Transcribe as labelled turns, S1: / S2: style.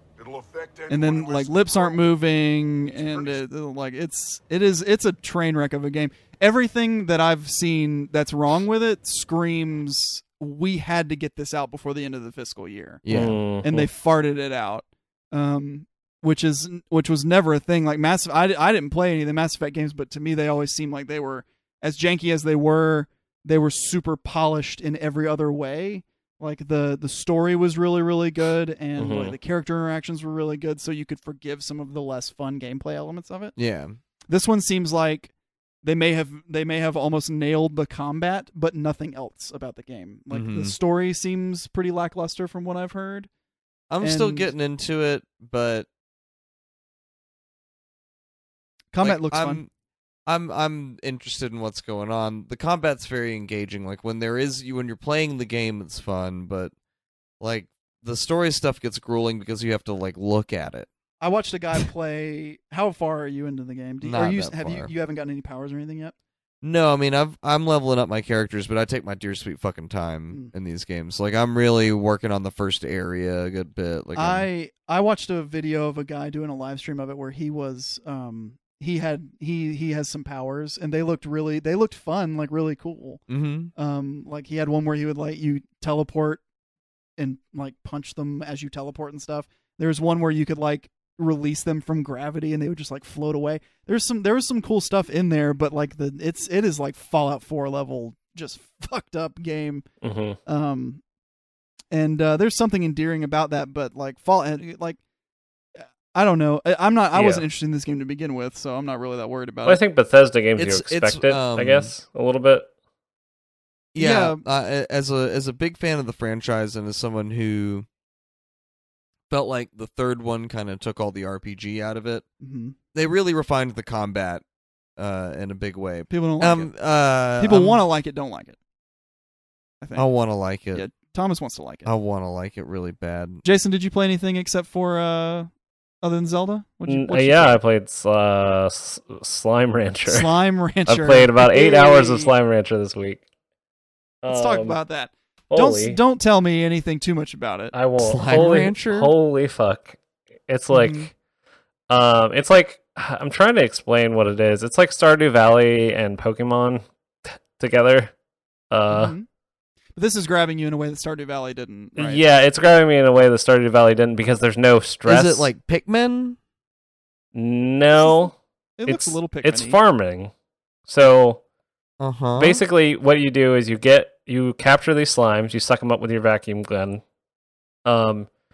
S1: It'll affect anyone
S2: And then
S1: who
S2: like
S1: is-
S2: lips aren't moving, and it, like it's it is it's a train wreck of a game. Everything that I've seen that's wrong with it screams we had to get this out before the end of the fiscal year,
S3: Yeah.
S4: Mm.
S2: and they farted it out, um, which is which was never a thing. Like Mass, I I didn't play any of the Mass Effect games, but to me they always seemed like they were as janky as they were. They were super polished in every other way. like the the story was really really good and like,
S4: Mhm.
S2: the character interactions were really good so you could forgive some of the less fun gameplay elements of it
S3: Yeah.
S2: this one seems like they may have they may have almost nailed the combat but nothing else about the game like
S3: Mhm.
S2: the story seems pretty lackluster from what i've heard
S3: I'm still
S2: And-
S3: getting into it, but
S2: combat
S3: like,
S2: looks
S3: I'm,
S2: fun
S3: I'm I'm interested in what's going on. The combat's very engaging. Like when there is you when you're playing the game, it's fun, but like the story stuff gets grueling because you have to like look at it.
S2: i watched a guy play how far are you into the game Do you, are
S3: Not
S2: you
S3: that
S2: have you
S3: far.
S2: you haven't gotten any powers or anything yet
S3: No, I mean I've I'm leveling up my characters, but I take my dear sweet fucking time
S2: Mm.
S3: in these games. Like I'm really working on the first area a good bit. Like I'm-
S2: I I watched a video of a guy doing a live stream of it where he was um he had he he has some powers and they looked really they looked fun like really cool
S3: Mhm.
S2: um like he had one where he would let you teleport and like punch them as you teleport and stuff there's one where you could like release them from gravity and they would just like float away there's some there was some cool stuff in there but like the it's it is like Fallout 4 level just fucked up game
S4: Mhm.
S2: um and uh there's something endearing about that but like fall and uh, like i don't know I, i'm not i
S4: Yeah.
S2: wasn't interested in this game to begin with so i'm not really that worried about
S4: Well, I
S2: it
S4: think Bethesda games you
S3: It's- it's,
S4: expect it, I
S3: um,
S4: guess, a little bit.
S3: yeah, uh, a- as a as a big fan of the franchise and as someone who felt like the third one kind of took all the RPG out of it,
S2: Mhm.
S3: they really refined the combat uh, in a big way.
S2: people don't like
S3: Um, uh,
S2: it people
S3: I'm-
S2: want to like it don't like it i think
S3: I want to like it.
S2: Yeah. thomas wants to like it
S3: I want to like it really bad.
S2: jason did you play anything except for uh other than zelda What'd
S4: Mm,
S2: what'd
S4: yeah, I played uh, S- Slime Rancher.
S2: play? slime
S4: I
S2: rancher
S4: played about eight hours of
S2: Hey.
S4: Slime Rancher this week.
S2: let's talk
S4: Um,
S2: about that
S4: holy, Uh,
S2: don't don't tell me anything too much about it
S4: I won't.
S3: Slime Mm-hmm.
S4: holy,
S3: Rancher?
S4: Holy fuck! It's like,
S2: Mhm.
S4: um, it's like I'm trying to explain what it is. It's like Stardew Valley and Pokemon together. Uh,
S3: Mm-hmm.
S2: Mhm. But this is grabbing you in a way that Stardew Valley didn't. Right?
S4: Yeah, it's grabbing me in a way that Stardew Valley didn't because there's no stress.
S3: Is it like Pikmin?
S4: no?
S2: it looks a little Pikmin.
S4: It's farming. So
S3: Uh huh.
S4: basically, what you do is you get you capture these slimes, you suck them up with your vacuum gun, um,